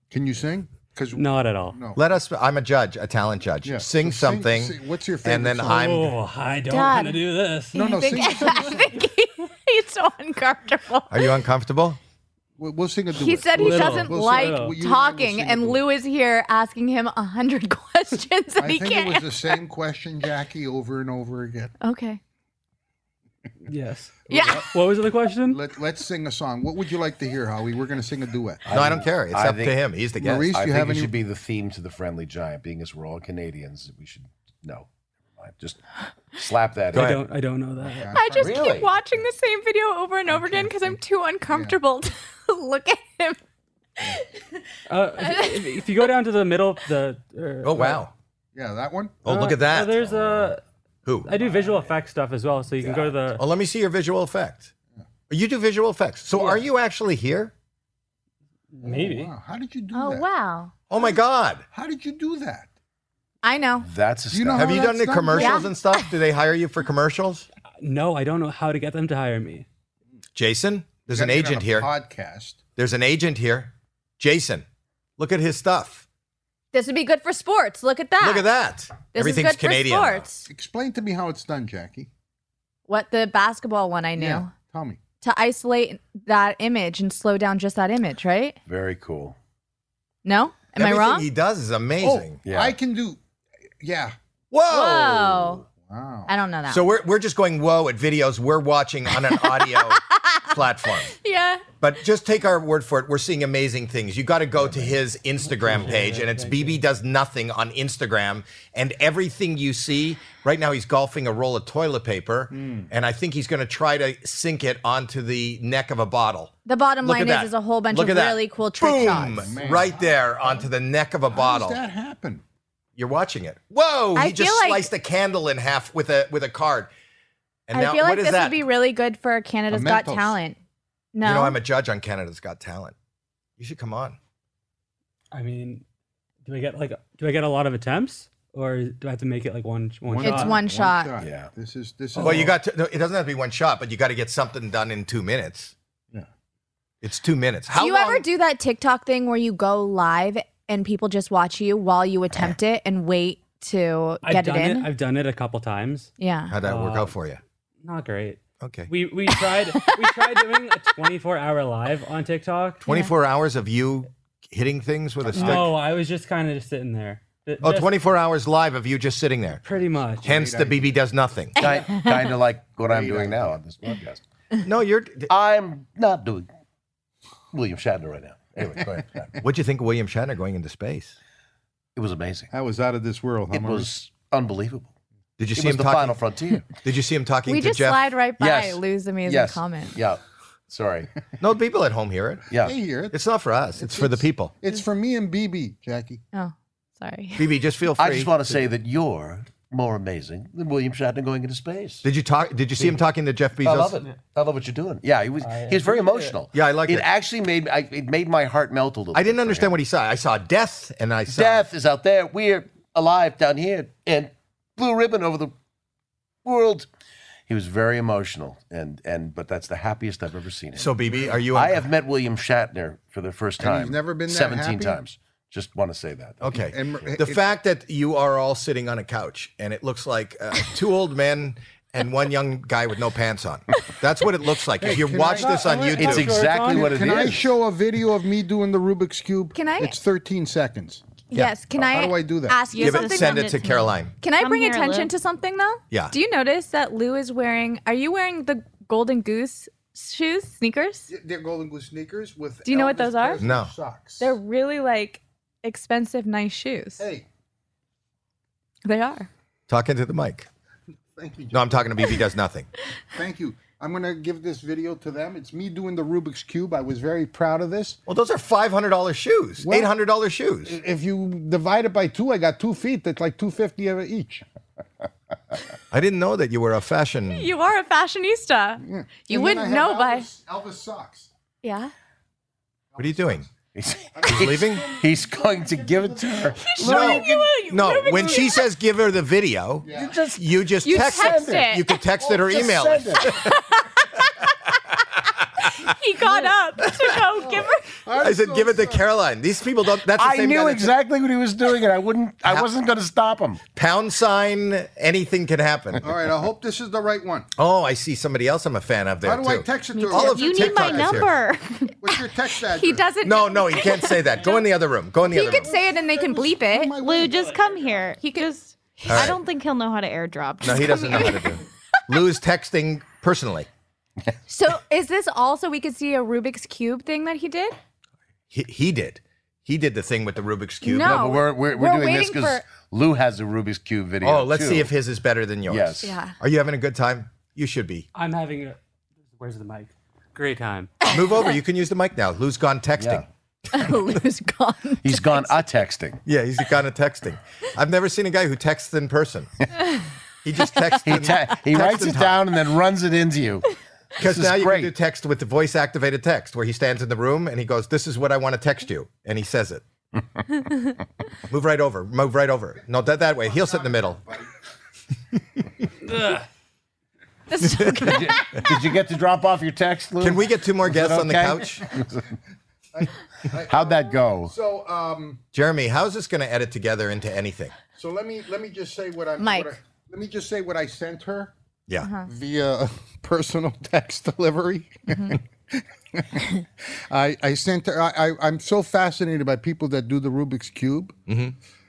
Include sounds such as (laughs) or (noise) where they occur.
Can you sing? Because not at all. No. Let us. I'm a judge, a talent judge. Yeah. Sing So sing- something. sing- what's your And then favorite song? I'm. Oh, I don't Dad. want to do (laughs) this. no, no, sing, sing, sing. he's so uncomfortable. Are you uncomfortable? We'll, we'll sing a duet. He said he Little. doesn't We'll sing- like we'll- you and I will talking, sing a and duet. Lou is here asking him a hundred (laughs) questions that I he think it can't. was the same question, Jackie, over and over again. okay. Yes. Yeah. What was the question? Let, let's sing a song. What would you like to hear, Howie? We're going to sing a duet. No, I don't care. It's I up to think- him. He's the guest. Maurice, I you think have it any? should be the theme to the Friendly Giant, being as we're all Canadians, we should no, never mind. Just slap that. Go in. I ahead. don't. I don't know that. I just Really? keep watching the same video over and over again because I'm too uncomfortable to (laughs) look at him. Uh, if, if you go down to the middle, the uh, Oh wow! yeah, that one. Oh look uh, at that. There's a. Who? I do (laughs) visual effects stuff as well, so you can go to the. Oh, let me see your visual effect. You do visual effects. So are you actually here? Maybe. Wow, how did you do Oh that? wow! Oh my God! How did you do that? I know. That's a You know step. how- Have you that's done any done. commercials Yeah. and stuff? Do they hire you for commercials? Uh, No, I don't know how to get them to hire me. Jason, there's an Gotta get on agent a here. Podcast. There's an agent here. Jason, look at his stuff. This would be good for sports. Look at that. Look at that. This Everything's is good Canadian. for sports. Explain to me how it's done, Jackie. What the basketball one I knew Yeah, tell me. to isolate that image and slow down just that image, right? Very cool. No, am Everything I wrong? He does is amazing. Oh, Yeah. I can do. Yeah. Whoa! Wow. I don't know (laughs) that. So we're, we're just going whoa at videos we're watching on an audio (laughs) platform. yeah, But just take our word for it. We're seeing amazing things. You got to go to his Instagram page, and it's BB does nothing on Instagram. And everything you see right now, he's golfing a roll of toilet paper, Hmm. and I think he's going to try to sink it onto the neck of a bottle. the bottom Look line at is, that. is a whole bunch Look of at that. really cool trick Boom! shots. Oh, Man. Right there onto the neck of a How bottle. does that happen? You're watching it. Whoa! He I just feel like- sliced a candle in half with a with a card. And I now, feel like what is this that? would be really good for Canada's Got Mementos. Talent. No, You know, I'm a judge on Canada's Got Talent. You should come on. I mean, do I get like do I get a lot of attempts, or do I have to make it like one one? It's shot? one shot. Yeah. This is this is. Well, you got to, no, it doesn't have to be one shot, but you got to get something done in two minutes. Yeah. It's two minutes. do you ever do that TikTok thing where you go live and people just watch you while you attempt it and wait to I've get done it in? I've done it a couple times. Uh, Yeah. How'd that work out for you? Not great. Okay. We we tried we tried doing a 24 hour live on TikTok. 24 hours of you hitting things with a stick? No, I was just kind of just sitting there. Th- Oh, just 24 hours live of you just sitting there. Pretty much. Hence, the BB does nothing. kind of like what I'm doing now on this podcast. No, you're. (laughs) I'm not doing William Shatner right now. Anyway, go ahead. What'd you think of William Shatner going into space? It was amazing. That was out of this world. huh, It Murray? was unbelievable. Did you It see was him the talking? final frontier. (laughs) Did you see him talking We to just Jeff? slide right by Yes. Lou's amazing Yes. comment. Yeah. Sorry. (laughs) No, people at home hear it. Yeah. They hear it. It's not for us. It's, for the people. It's for me and BB, Jackie. Oh, sorry. BB, just feel free. I just want to say that you're more amazing than William Shatner going into space. Did you talk? Did you see him talking to Jeff Bezos? I love it. I love what you're doing. Yeah, he was. he was very emotional. Yeah, I like it. it. actually made I, it made my heart melt a little. I bit didn't for understand him. what he saw. I saw death, and I saw death is out there. We're alive down here, and blue ribbon over the world. He was very emotional, and and but that's the happiest I've ever seen him. So, BB, are you? I have met William Shatner for the first And time. you've never been that seventeen happy? times. Just want to say that. Okay. And- the fact that you are all sitting on a couch and it looks like uh, two old men and one young guy with no pants on. That's what it looks like. if you can watch I- this on Can I- YouTube, It's exactly what it is. Can I show a video of me doing the Rubik's Cube? Can I- It's 13 seconds. Yes. Can I? Oh, How do I do that? Ask you Yeah, give but it, something. send it Send to it to me. Caroline. Can I Come bring here, attention Lou. to something though? Yeah. Do you notice that Lou is wearing? Are you wearing the Golden Goose shoes, sneakers? They're Golden Goose sneakers with. Do you know what Elvis those are? Presley No. Socks. They're really like expensive, nice shoes. Hey, They are. Talk into the mic. thank you. No, I'm talking to BB does nothing. Thank you. I'm going to give this video to them. It's me doing the Rubik's Cube. I was very proud of this. Well, those are $500 shoes, Well- $800 shoes. If you divide it by two, I got two feet. That's like 250 of each. I didn't know that you were a fashion. You are a fashionista. You And then I wouldn't have know by. Elvis, Elvis socks. Yeah. What are you doing? He's, Leaving? he's going to give it to her. No, no. When she says give her the video, You just you just You text, text it. it. You could text it or just email said it. it. He got up to go give her. I said give it to Caroline. These people don't. That's the I same guy knew that said- exactly what he was doing, and I wouldn't. I wasn't going to stop him. Pound sign. Anything can happen. All right, I hope this is the right one. Oh, I see somebody else I'm a fan of there How do too. I text it to All her? of You the need TikTokers my here. number. What's (laughs) your text address? He doesn't. No, no, you can't say that. Go in the other room. Go in the He other could room. say it and they can bleep it. My Lou, way. just come here. He just. right. I don't think he'll know how to airdrop. no, Just he come doesn't know here. how to do. it. Lou's texting personally. So is this also we could see a Rubik's cube thing that he did? He, he did. He did the thing with the Rubik's cube. No. But we're we're, we're, We're doing this waiting because for- Lou has a Rubik's cube video. Oh, let's too. see if his is better than yours. Yes. Yeah. Are you having a good time? You should be. I'm having a. Where's the mic? Great time. Move over. (laughs) You can use the mic now. Lou's gone texting. Lou's gone. (laughs) He's gone a texting. Yeah, he's gone to texting. I've never seen a guy who texts in (laughs) person. He just texts. He, in- ta- he text writes in it time. down and then runs it (laughs) into you. Because This is now you great. can do text with the voice activated text where he stands in the room and he goes, This is what I want to text you. And he says (laughs) it. Move right over. Move right over. No, that, that way. He'll sit in the middle. This is okay. (laughs) did, you, did you get to drop off your text, Lou? Can we get two more guests on the okay? couch? (laughs) How'd that go? So, um, Jeremy, how's this going to edit together into anything? so let me let me just say what I'm. Mike. what I- let me just say what I sent her Yeah. via personal (laughs) text delivery. Mm-hmm. (laughs) I I sent her. I, I I'm so fascinated by people that do the Rubik's cube, and